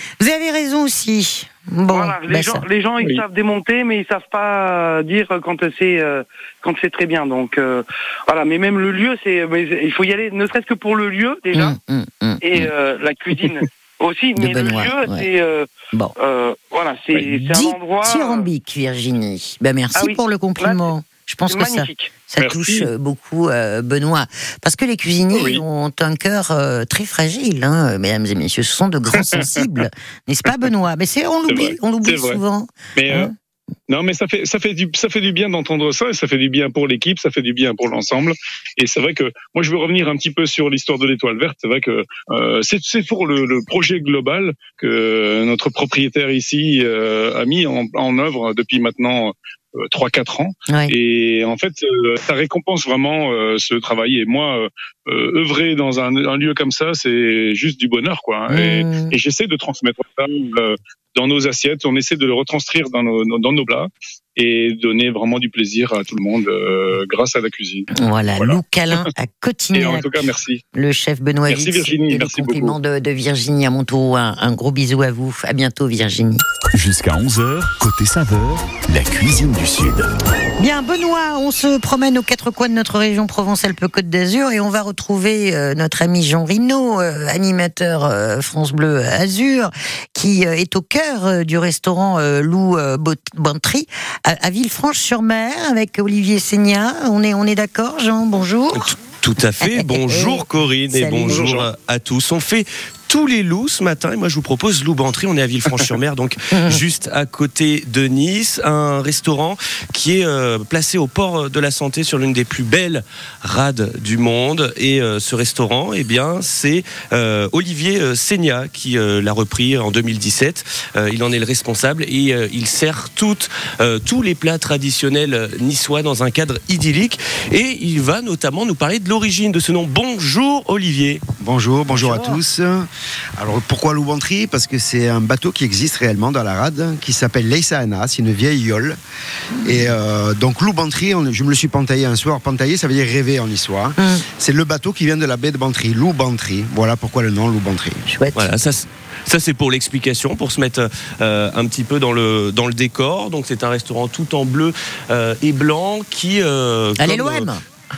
Vous avez raison aussi. Bon, voilà, les bah, gens, ça- les gens, ils Oui. savent démonter, mais ils savent pas dire quand c'est euh, quand c'est très bien. Donc euh, voilà, mais même le lieu, c'est, il faut y aller, ne serait-ce que pour le lieu déjà, Hum, hum, hum, et euh, la cuisine aussi. De mais Benoît, le lieu, ouais. c'est euh, Bon. euh, voilà, c'est un endroit. Dithyrambique, Virginie. Ben merci Ah oui. pour le compliment. Je Je pense que ça, magnifique. ça Merci. touche euh, beaucoup euh, Benoît. Parce que les cuisiniers Oui. ont un cœur euh, très fragile, hein, mesdames et messieurs. Ce sont de grands sensibles, n'est-ce pas, Benoît? Mais c'est on l'oublie, on l'oublie souvent. Mais euh, Hein? non, mais ça fait ça fait du ça fait du bien d'entendre ça et ça fait du bien pour l'équipe, ça fait du bien pour l'ensemble. Et c'est vrai que moi je veux revenir un petit peu sur l'histoire de l'étoile verte. C'est vrai que c'est pour le, le projet global que notre propriétaire ici a mis en, en œuvre depuis maintenant trois quatre ans. Ouais. Et en fait, euh, ça récompense vraiment euh, ce travail. Et moi, euh, euh, œuvrer dans un, un lieu comme ça, c'est juste du bonheur, quoi. Et, Mmh. et j'essaie de transmettre ça euh, dans nos assiettes. On essaie de le retranscrire dans nos, dans nos plats et donner vraiment du plaisir à tout le monde euh, grâce à la cuisine. Voilà, Voilà. Lou Calin à Et en Cotignac. tout cas, merci. Le chef Benoît Merci Vitz Virginie, et merci les compliments de, de Virginie à mon tour. Un, un gros bisou à vous. À bientôt Virginie. Jusqu'à 11h, côté saveur, la cuisine du Sud. Bien, Benoît, on se promène aux quatre coins de notre région Provence-Alpes-Côte d'Azur et on va retrouver euh, notre ami Jean Rino, euh, animateur euh, France Bleu Azur, qui euh, est au cœur euh, du restaurant euh, Lou Bantry à, à Villefranche-sur-Mer avec Olivier Seigna. On est, on est d'accord, Jean? Bonjour. Tout à fait. Bonjour Corinne et bonjour Bonjour. à tous. On fait tous les loups ce matin et moi je vous propose Loup Bantry. On est à Villefranche-sur-Mer, donc juste à côté de Nice, un restaurant qui est euh, placé au port de la Santé sur l'une des plus belles rades du monde. Et euh, ce restaurant, eh bien, c'est euh, Olivier Seigna qui euh, l'a repris en 2017. Euh, il en est le responsable et euh, il sert toutes, euh, tous les plats traditionnels niçois dans un cadre idyllique. Et il va notamment nous parler de l'origine de ce nom. Bonjour Olivier. Bonjour, bonjour, à tous. Alors pourquoi Loubantry Parce que c'est un bateau qui existe réellement dans la rade, qui s'appelle Leissaana, c'est une vieille yole. Et euh, donc Loubantry, je me le suis pentaillé un soir. Pentaillé, ça veut dire rêver en histoire. C'est le bateau qui vient de la baie de Bantry, Loubantry. Voilà pourquoi le nom Loubantry. Chouette. Voilà, ça, c'est- ça c'est pour l'explication, pour se mettre euh, un petit peu dans le, dans le décor. Donc c'est un restaurant tout en bleu euh, et blanc qui... euh, Allez comme, l'OM euh,